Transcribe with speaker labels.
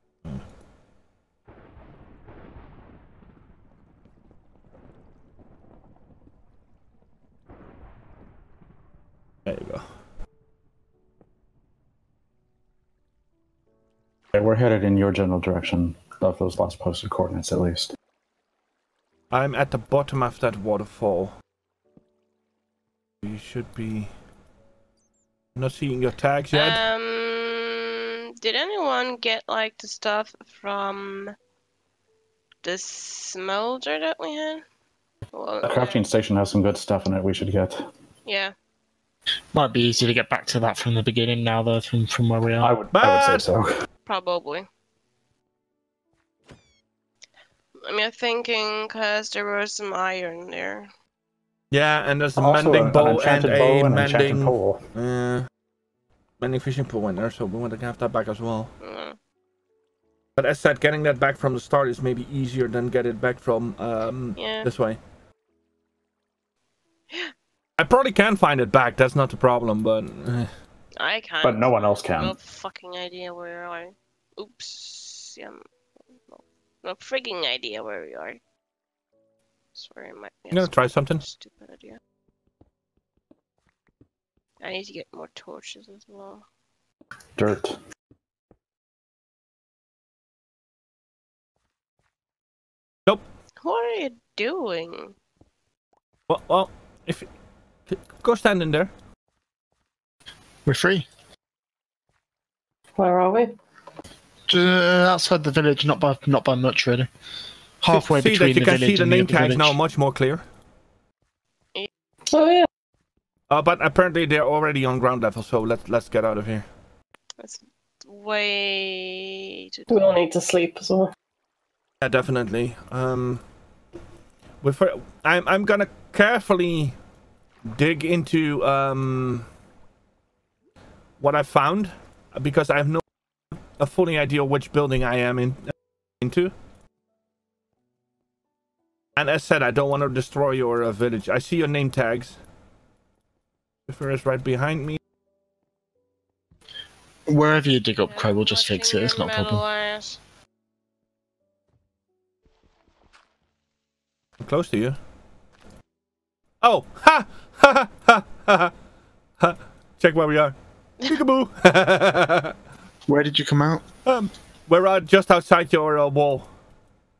Speaker 1: There you go.
Speaker 2: We're headed in your general direction of those last posted coordinates, at least.
Speaker 1: I'm at the bottom of that waterfall. You should be not seeing your tags yet.
Speaker 3: Um, did anyone get like the stuff from the smolder that we had? Well,
Speaker 2: The crafting station has some good stuff in it we should get.
Speaker 3: Yeah.
Speaker 4: Might be easy to get back to that from the beginning now, though, from, from where we are.
Speaker 2: I
Speaker 4: are.
Speaker 2: would, I would say so.
Speaker 3: Probably. I mean, I'm thinking because there was some iron there.
Speaker 1: yeah, and there's a
Speaker 2: Also,
Speaker 1: mending
Speaker 2: an
Speaker 1: bow and
Speaker 2: enchanted
Speaker 1: a
Speaker 2: bow and an enchanted
Speaker 1: mending
Speaker 2: pole.
Speaker 1: uh, mending fishing pole in there, so we want to have that back as well.
Speaker 3: Mm.
Speaker 1: But as I said, getting that back from the start is maybe easier than get it back from um
Speaker 3: Yeah.
Speaker 1: this way. I probably can find it back. That's not the problem, but uh,
Speaker 3: I can't.
Speaker 2: But no one else can.
Speaker 3: No fucking idea where we are. Oops. Yeah. No, no frigging idea where we are. Sorry, it might be.
Speaker 1: you gonna try something?
Speaker 3: Stupid idea. I need to get more torches as well.
Speaker 2: Dirt. Nope.
Speaker 3: What are you doing?
Speaker 1: Well, well if you- go stand in there.
Speaker 4: We're free.
Speaker 5: Where are we?
Speaker 4: Uh, outside the village, not by not by much, really. Halfway
Speaker 1: see
Speaker 4: between
Speaker 1: that you
Speaker 4: the
Speaker 1: can
Speaker 4: village
Speaker 1: see the
Speaker 4: and
Speaker 1: name
Speaker 4: the other
Speaker 1: tags now much more clear.
Speaker 5: Oh yeah.
Speaker 1: Uh, but apparently they're already on ground level, so let's let's get out of here.
Speaker 3: That's way too
Speaker 5: We all need to sleep as well.
Speaker 1: Yeah, definitely. Um, with I'm I'm gonna carefully dig into um what I found because I have no a fully idea which building I am in into. And as said, I don't want to destroy your uh, village. I see your name tags. River is right behind me.
Speaker 4: Wherever you dig up crow, we'll just fix it. It's not a problem.
Speaker 3: ass.
Speaker 1: I'm close to you. Oh! Ha! Ha! Ha! Ha! Ha! Ha! Check where we are. Peekaboo!
Speaker 4: Where did you come out?
Speaker 1: um, we're uh, just outside your uh, wall.